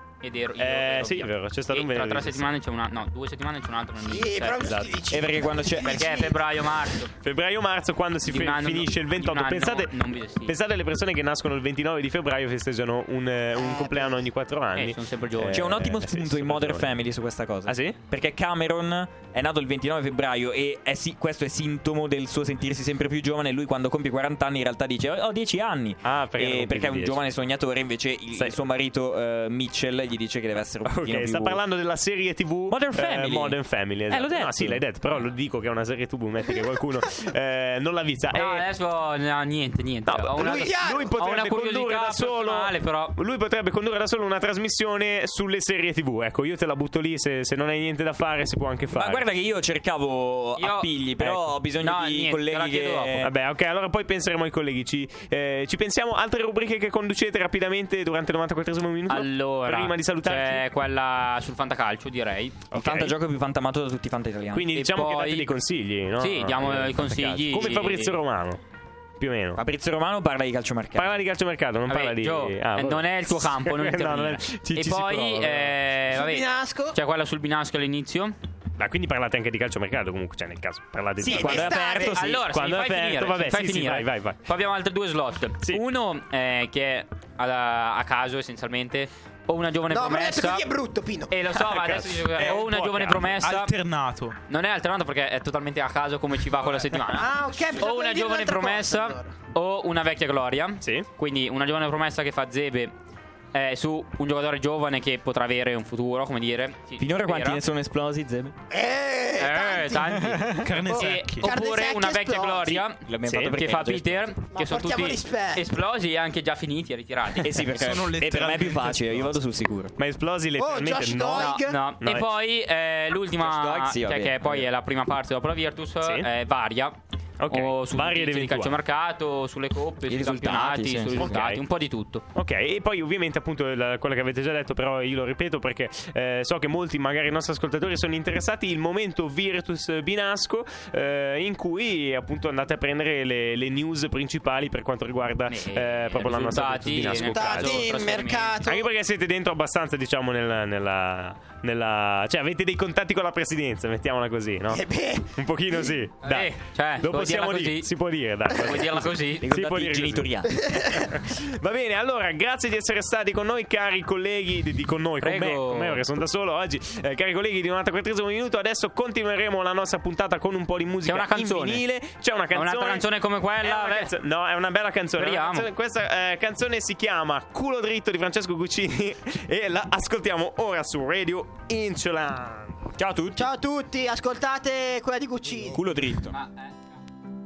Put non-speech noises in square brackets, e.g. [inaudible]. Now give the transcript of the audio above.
Ed ero io. Eh, ero sì, via. è vero, c'è stato E un Tra venerdì tre settimane c'è una. No, due settimane c'è un altro venerdì. Sì, 17. però esatto. dici- Eh, perché quando c'è- Perché è febbraio, marzo. Febbraio-marzo, quando si Di fe- un anno- finisce il di un 28. anno Pensate, non vi vestite. pensate alle persone che nascono il 29 di febbraio festeggiano un, eh, un Eh, compleanno ogni 4 anni. Eh, sono sempre giovani. C'è un ottimo Ah, eh, sì, spunto sono in Modern giovani. Family su questa cosa. Ah, sì? Perché Cameron è nato il 29 febbraio e è sì- questo è sintomo del suo sentirsi sempre più giovane. Lui quando compie 40 anni in realtà dice "Oh, ho 10 anni. Ah, perché E non Eh, compie perché è un 10. giovane sognatore, invece il, Sai- il suo marito eh, Mitchell gli dice che deve essere un pochino Ah, Ok, più sta parlando della serie TV Modern eh, Family. Modern Family, Eh, esatto. l'ho detto. No, sì, l'hai detto, però lo dico che è una serie TV, metti che [laughs] qualcuno eh, non la vizza. No, Eh, adesso no, niente, niente. No, Ho una- lui, chiaro. lui Ho una potrebbe curiosità condurre da solo personale, però. Lui potrebbe condurre da solo una trasmissione sulle serie TV. Ecco, io te la butto lì. Se, se non hai niente da fare, si può anche fare. Ma guarda che io cercavo Io- eh, appigli, però Ecco. ho bisogno No, di niente, te la colleghi chiedo che... dopo. Vabbè, ok, allora poi penseremo ai colleghi. Ci, eh, ci pensiamo altre rubriche che conducete rapidamente durante il 94esimo minuto. Allora, prima di C'è salutarci, quella sul fantacalcio, direi. Il Ok. fantagioco più fantamato da tutti i fanta italiani. quindi e diciamo che poi- date dei consigli, no? Sì, diamo Eh, i consigli. Come Fabrizio Romano, più o meno. Fabrizio Romano parla di calciomercato. Parla di calciomercato, non Vabbè, parla di. Gio, ah, eh, vabbè. non è il tuo campo, non [laughs] No, intervenire. non è- ci- E ci si poi prova, eh, Sul vabbè, Binasco. c'è quella sul binasco all'inizio. Ma quindi parlate anche di calciomercato comunque, cioè nel caso parlate Sì, di quando è eh, D'estate, aperto, sì. Allora, Quando sì, è fai aperto, finire, vabbè, sì, fai sì, sì, finire. vai, vai, vai. Poi abbiamo altri due slot. Sì. Uno eh, che è alla- a caso essenzialmente o una giovane No, ma adesso promessa. Eh. così è brutto, Pino. E [laughs] lo so, Cazzo. ma adesso dice- È o un una po' giovane a caso. promessa. Alternato. non è alternato perché è totalmente a caso come ci va [laughs] quella settimana. Ah, ok. pensavo o di una dire giovane un'altra promessa cosa, allora. o una vecchia gloria. Sì. Quindi una giovane promessa che fa Zebe eh, su un giocatore giovane che potrà avere un futuro, come dire. Sì, Finora spera. quanti ne sono esplosi, Zebe? Eh, Eh, tanti. [laughs] tanti. Carne Oh, [laughs] secchi. e- oppure Carne una secchi vecchia esplosi. gloria l'abbiamo sì, fatto perché che fa già Peter, Ma che sono portiamo tutti rispetto. esplosi e anche già finiti e ritirati. Eh [laughs] sì, perché Sono eh, per me è più letteralmente facile, io vado sul sicuro. Ma esplosi Oh, letteralmente Josh no. Doyle. No, no. No, E eh. poi eh, Josh l'ultima, Doig, sì, cioè, vabbè. che poi è la prima parte dopo la Virtus, Sì. eh, varia. Ok, O Oh, su varie ed notizie di eventuali. calciomercato, sulle coppe, I sui risultati, campionati, sì, sui sì, sì. risultati, Ok. un po' di tutto. Ok, e poi ovviamente appunto la- quello che avete già detto, però io lo ripeto perché eh, so che molti magari i nostri ascoltatori sono interessati, il momento Virtus Binasco eh, in cui appunto andate a prendere le, le news principali per quanto riguarda Eh, eh, proprio la nostra Virtus risultati, Binasco. risultati. Calcio. Tanti, trasferimenti. mercato. Anche perché siete dentro abbastanza, diciamo, nella, nella, nella- Cioè, avete dei contatti con la presidenza, mettiamola così, no? Eh beh, Un pochino sì. Dai. Eh, cioè, Lo vuoi possiamo dirla dire, così? si può dire, dai. Vuoi dirla così? Dei Si può contatti dire genitoriali. Va bene, allora, grazie di essere stati con noi, cari colleghi. Di, di- con noi, con me, Prego. con me, perché sono da solo oggi. Eh, cari colleghi di 94 minuto, adesso continueremo la nostra puntata con un po' di musica C'è una canzone. in vinile. C'è una canzone. Un'altra canzone come È una quella, beh, canzo- no, è una bella canzone. Una Speriamo. canzone- Questa eh, canzone si chiama Culo dritto di Francesco Guccini [laughs] e la ascoltiamo ora su Radio Incholand. Ciao a tutti. ciao a tutti, ascoltate quella di Guccini. Culo dritto.